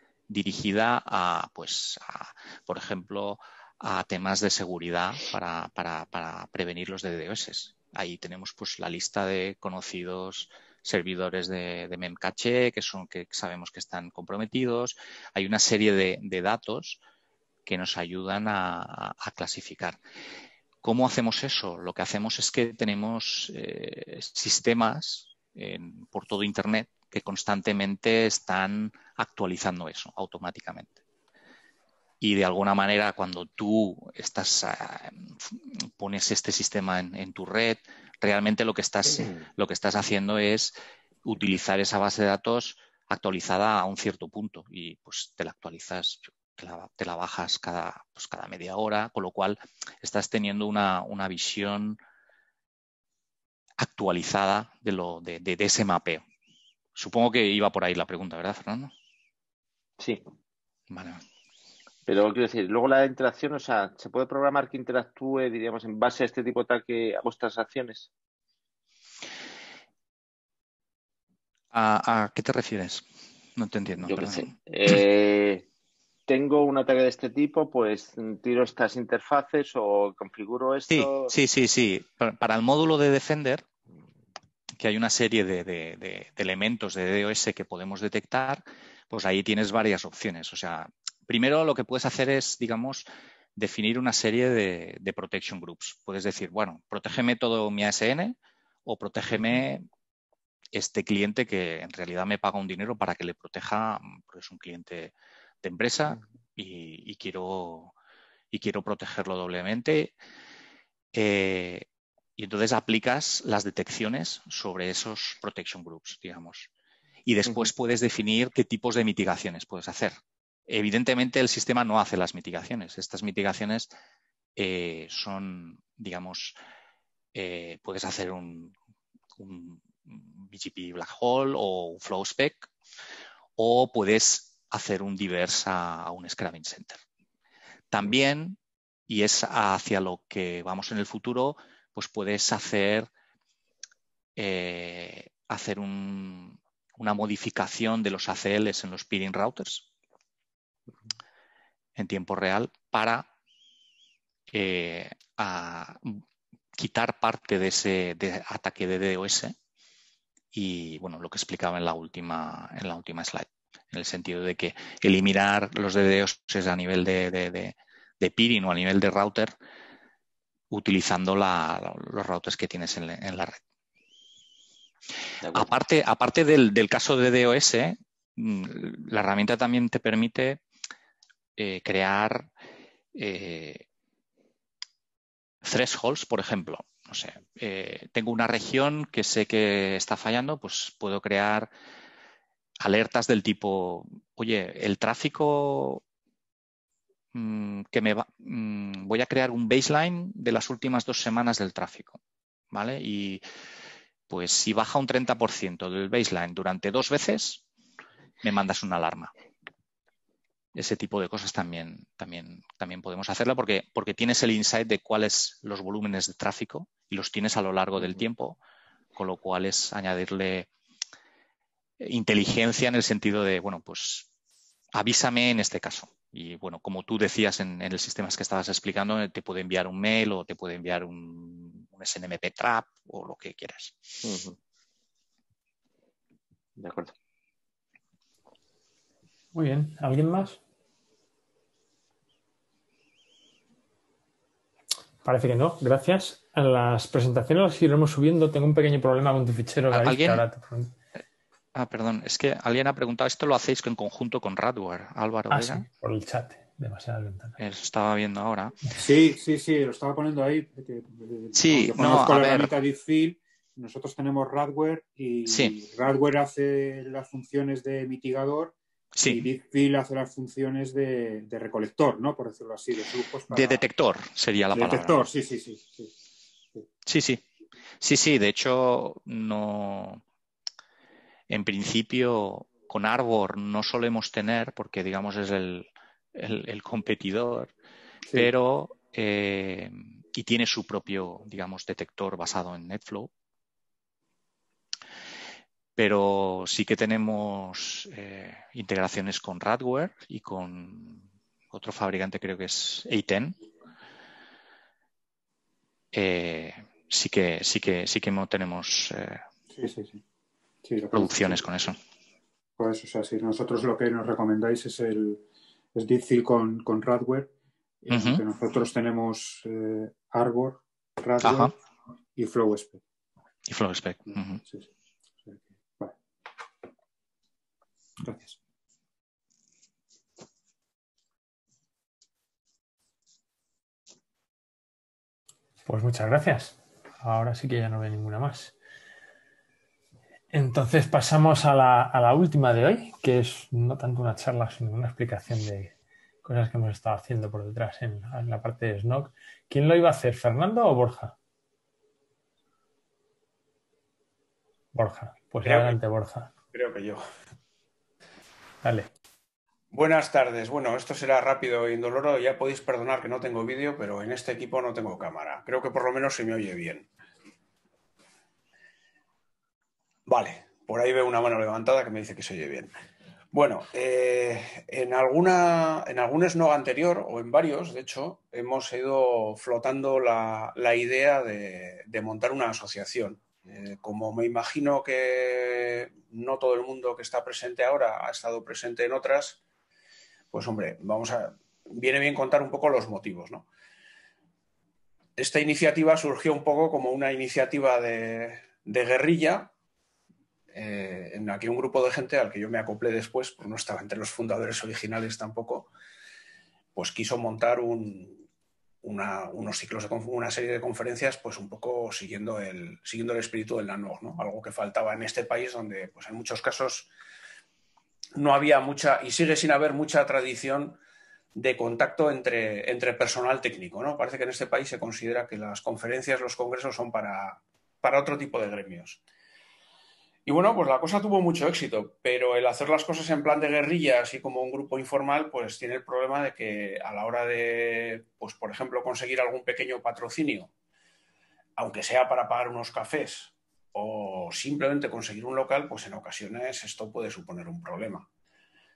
dirigida a, pues, por ejemplo, a temas de seguridad para, prevenir los DDoS. Ahí tenemos pues la lista de conocidos servidores de, Memcache que son que sabemos que están comprometidos. Hay una serie de datos que nos ayudan a, clasificar. ¿Cómo hacemos eso? Lo que hacemos es que tenemos eh, sistemas por todo Internet que constantemente están actualizando eso automáticamente. Y de alguna manera, cuando tú estás, ah, pones este sistema en, tu red, realmente lo que, estás, lo que estás haciendo es utilizar esa base de datos actualizada a un cierto punto y pues te la actualizas te la, bajas cada, pues cada media hora, con lo cual estás teniendo una, visión actualizada de, lo, de, ese mapeo. Supongo que iba por ahí la pregunta, ¿verdad, Fernando? Sí. Vale. Pero quiero decir, luego la interacción, o sea, ¿se puede programar que interactúe, diríamos, en base a este tipo de ataque a vuestras acciones? ¿A, qué te refieres? No te entiendo. Yo eh, tengo un ataque de este tipo, pues tiro estas interfaces o configuro esto. Sí, sí, sí, Para el módulo de Defender, que hay una serie de, elementos de DOS que podemos detectar, pues ahí tienes varias opciones. O sea, primero lo que puedes hacer es, digamos, definir una serie de, protection groups. Puedes decir, bueno, protégeme todo mi ASN o protégeme este cliente que en realidad me paga un dinero para que le proteja, pues un cliente empresa y, quiero, y quiero protegerlo doblemente. Eh, y entonces aplicas las detecciones sobre esos protection groups, digamos. Y después puedes definir qué tipos de mitigaciones puedes hacer. Evidentemente el sistema no hace las mitigaciones. Estas mitigaciones eh, son, digamos, eh, puedes hacer un, un, BGP Black Hole o un Flow Spec o puedes hacer un diverse a, un Scrubbing Center. También, y es hacia lo que vamos en el futuro, pues puedes hacer, eh, hacer una modificación de los ACLs en los peering routers en tiempo real para eh, quitar parte de ese ataque de DOS y bueno, lo que explicaba en la última, en la última slide, en el sentido de que eliminar los DDoS a nivel de, de, peering o a nivel de router utilizando los routers que tienes en, la red. Aparte, aparte del, caso de DOS, mm, la herramienta también te permite eh, crear eh, thresholds, por ejemplo no sé, eh, tengo una región que sé que está fallando, pues puedo crear alertas del tipo, oye, el tráfico mm, que me va, mm, voy a crear un baseline de las últimas dos semanas del tráfico, ¿vale? Y pues si baja un 30% del baseline durante dos veces, me mandas una alarma ese tipo de cosas también, también, también podemos hacerla porque, porque tienes el insight de cuáles los volúmenes de tráfico y los tienes a lo largo del tiempo, con lo cual es añadirle inteligencia en el sentido de, bueno, pues avísame en este caso. Y bueno, como tú decías en, el sistema que estabas explicando, te puede enviar un mail o te puede enviar un, SNMP trap o lo que quieras. De acuerdo. Muy bien. ¿Alguien más? Parece que no, gracias. A las presentaciones las iremos subiendo. Tengo un pequeño problema con tu fichero. ¿Alguien? Ah, perdón, es que alguien ha preguntado, ¿esto lo hacéis en conjunto con Radware, Álvaro? Ah, sí, por el chat, demasiadas ventanas. Eso estaba viendo ahora. Sí, sí, sí, lo estaba poniendo ahí. Sí, no, a ver. nosotros tenemos Radware y Radware hace las funciones de mitigador Sí. Y hace las funciones de, recolector, ¿no? Por decirlo así, de flujos. De detector sería la palabra. Detector, sí, sí, sí, sí. Sí, sí. Sí, sí. De hecho, no. En principio, con Arbor no solemos tener, porque digamos es el, competidor, pero. Eh, y tiene su propio, digamos, detector basado en NetFlow pero sí que tenemos eh, integraciones con Radware y con otro fabricante, creo que es A10. Eh, sí que sí que sí que no tenemos eh, producciones con eso. Pues, o sea, si nosotros lo que nos recomendáis es el es con, con Radware, nosotros tenemos Arbor, Radware y FlowSpec. Y FlowSpec. sí, sí. Gracias. Pues muchas gracias. Ahora sí que ya no veo ninguna más. Entonces pasamos a la, última de hoy, que es no tanto una charla, sino una explicación de cosas que hemos estado haciendo por detrás en, la parte de SNOC. ¿Quién lo iba a hacer, Fernando o Borja? Borja. Pues adelante, Borja. Creo que yo. Dale. Buenas tardes. Bueno, esto será rápido e indoloro. Ya podéis perdonar que no tengo vídeo, pero en este equipo no tengo cámara. Creo que por lo menos se me oye bien. Vale, por ahí veo una mano levantada que me dice que se oye bien. Bueno, eh, en, alguna, en algún snog anterior, o en varios, de hecho, hemos ido flotando la, idea de, montar una asociación. Eh, como me imagino que no todo el mundo que está presente ahora ha estado presente en otras, pues hombre, vamos a, viene bien contar un poco los motivos, ¿no? Esta iniciativa surgió un poco como una iniciativa de, guerrilla, eh, en la que un grupo de gente al que yo me acoplé después, pues no estaba entre los fundadores originales tampoco, pues quiso montar un, unos ciclos de una serie de conferencias, pues un poco siguiendo el, siguiendo el espíritu del NANOG, ¿no? Algo que faltaba en este país donde, pues en muchos casos, no había mucha, y sigue sin haber mucha tradición de contacto entre, entre personal técnico. ¿no? Parece que en este país se considera que las conferencias, los congresos son para, para otro tipo de gremios. Y bueno, pues la cosa tuvo mucho éxito, pero el hacer las cosas en plan de guerrilla, así como un grupo informal, pues tiene el problema de que a la hora de, pues por ejemplo, conseguir algún pequeño patrocinio, aunque sea para pagar unos cafés o simplemente conseguir un local, pues en ocasiones esto puede suponer un problema.